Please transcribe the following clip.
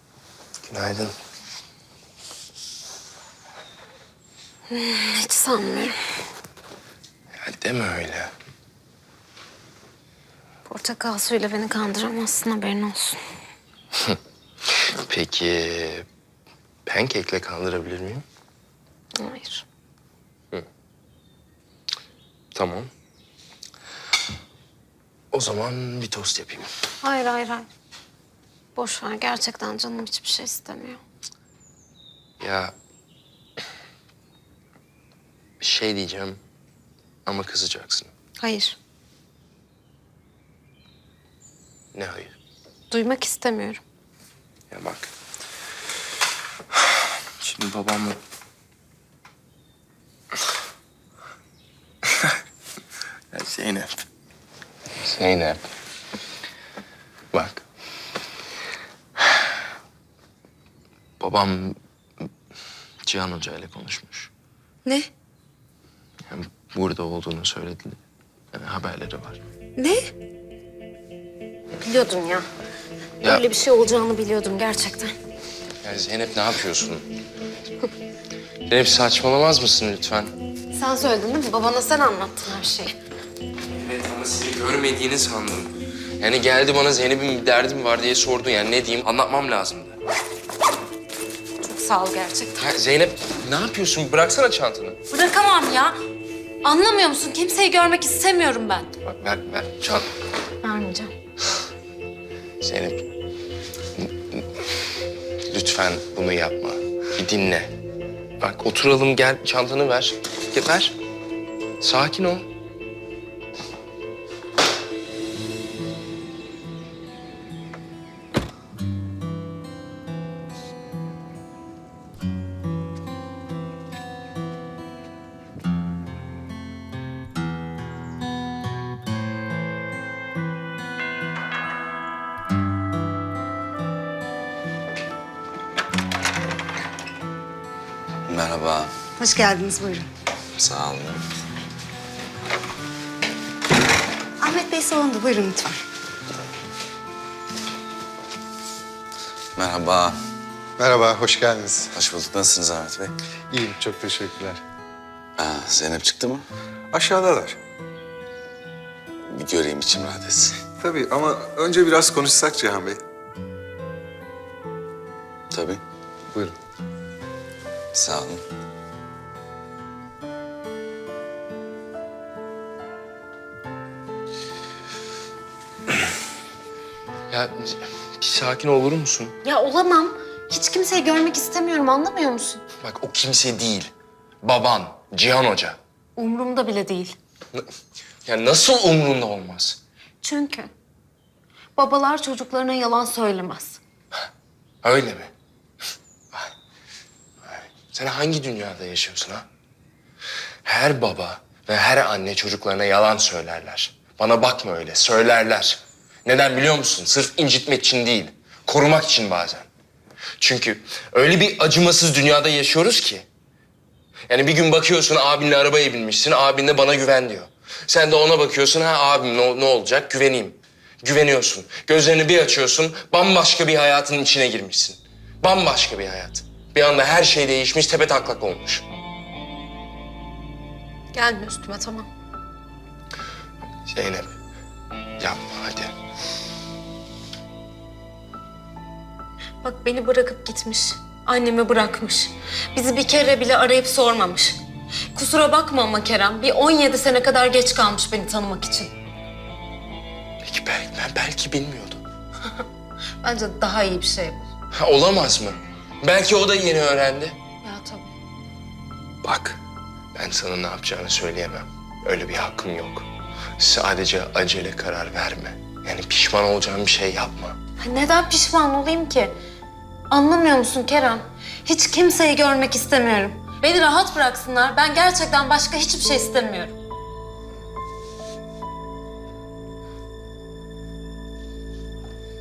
Günaydın. Hiç sanmıyorum. Ya deme öyle. Portakal suyuyla beni kandıramazsın haberin olsun. Peki pankekle kandırabilir miyim? Hayır. Tamam. O zaman bir tost yapayım. Hayır hayır hayır. Boş ver gerçekten canım hiçbir şey istemiyor. Ya bir şey diyeceğim ama kızacaksın. Hayır. Ne hayır? Duymak istemiyorum. Ya bak. Şimdi babamla... ya Zeynep. Zeynep. Bak. Babam Cihan Hoca ile konuşmuş. Ne? Yani burada olduğunu söyledi. Yani haberleri var. Ne? Biliyordum ya. Ya- Böyle bir şey olacağını biliyordum gerçekten. Ya Zeynep ne yapıyorsun? Zeynep saçmalamaz mısın lütfen? Sen söyledin değil mi? Babana sen anlattın her şeyi. Evet ama sizi görmediğini sandım. Yani geldi bana Zeynep'in bir derdi mi var diye sordu. Yani ne diyeyim anlatmam lazımdı. Sağ ol gerçekten. Ya Zeynep ne yapıyorsun? Bıraksana çantanı. Bırakamam ya. Anlamıyor musun? Kimseyi görmek istemiyorum ben. Bak ver, ver çant. Vermeyeceğim. Zeynep. n- n- Lütfen bunu yapma. Bir dinle. Bak oturalım gel çantanı ver. Gel, ver. Sakin ol. Merhaba. Hoş geldiniz buyurun. Sağ olun. Ahmet Bey salonda buyurun lütfen. Merhaba. Merhaba, hoş geldiniz. Hoş bulduk. Nasılsınız Ahmet Bey? İyiyim, çok teşekkürler. Aa, Zeynep çıktı mı? Aşağıdalar. Bir göreyim içim rahat etsin. Tabii ama önce biraz konuşsak Cihan Bey. Tabii. Buyurun. Sağ olun. Ya bir sakin olur musun? Ya olamam. Hiç kimseyi görmek istemiyorum anlamıyor musun? Bak o kimse değil. Baban, Cihan Hoca. Umurumda bile değil. N- Ya nasıl umrunda olmaz? Çünkü babalar çocuklarına yalan söylemez. Öyle mi? Sen hangi dünyada yaşıyorsun ha? Her baba ve her anne çocuklarına yalan söylerler. Bana bakma öyle, söylerler. Neden biliyor musun? Sırf incitmek için değil, korumak için bazen. Çünkü öyle bir acımasız dünyada yaşıyoruz ki. Yani bir gün bakıyorsun abinle arabaya binmişsin, abin de bana güven diyor. Sen de ona bakıyorsun, ha abim ne, ne olacak, güveneyim. Güveniyorsun. Gözlerini bir açıyorsun, bambaşka bir hayatın içine girmişsin. Bambaşka bir hayat. Bir anda her şey değişmiş, tepe taklak olmuş. Gelme üstüme tamam. Zeynep, yapma hadi. Bak beni bırakıp gitmiş. Annemi bırakmış. Bizi bir kere bile arayıp sormamış. Kusura bakma ama Kerem. Bir 17 sene kadar geç kalmış beni tanımak için. Peki belki, ben belki bilmiyordum. Bence daha iyi bir şey bu. Ha, olamaz mı? Belki o da yeni öğrendi. Ya tabii. Bak, ben sana ne yapacağını söyleyemem. Öyle bir hakkım yok. Sadece acele karar verme. Yani pişman olacağın bir şey yapma. Neden pişman olayım ki? Anlamıyor musun Kerem? Hiç kimseyi görmek istemiyorum. Beni rahat bıraksınlar. Ben gerçekten başka hiçbir şey istemiyorum.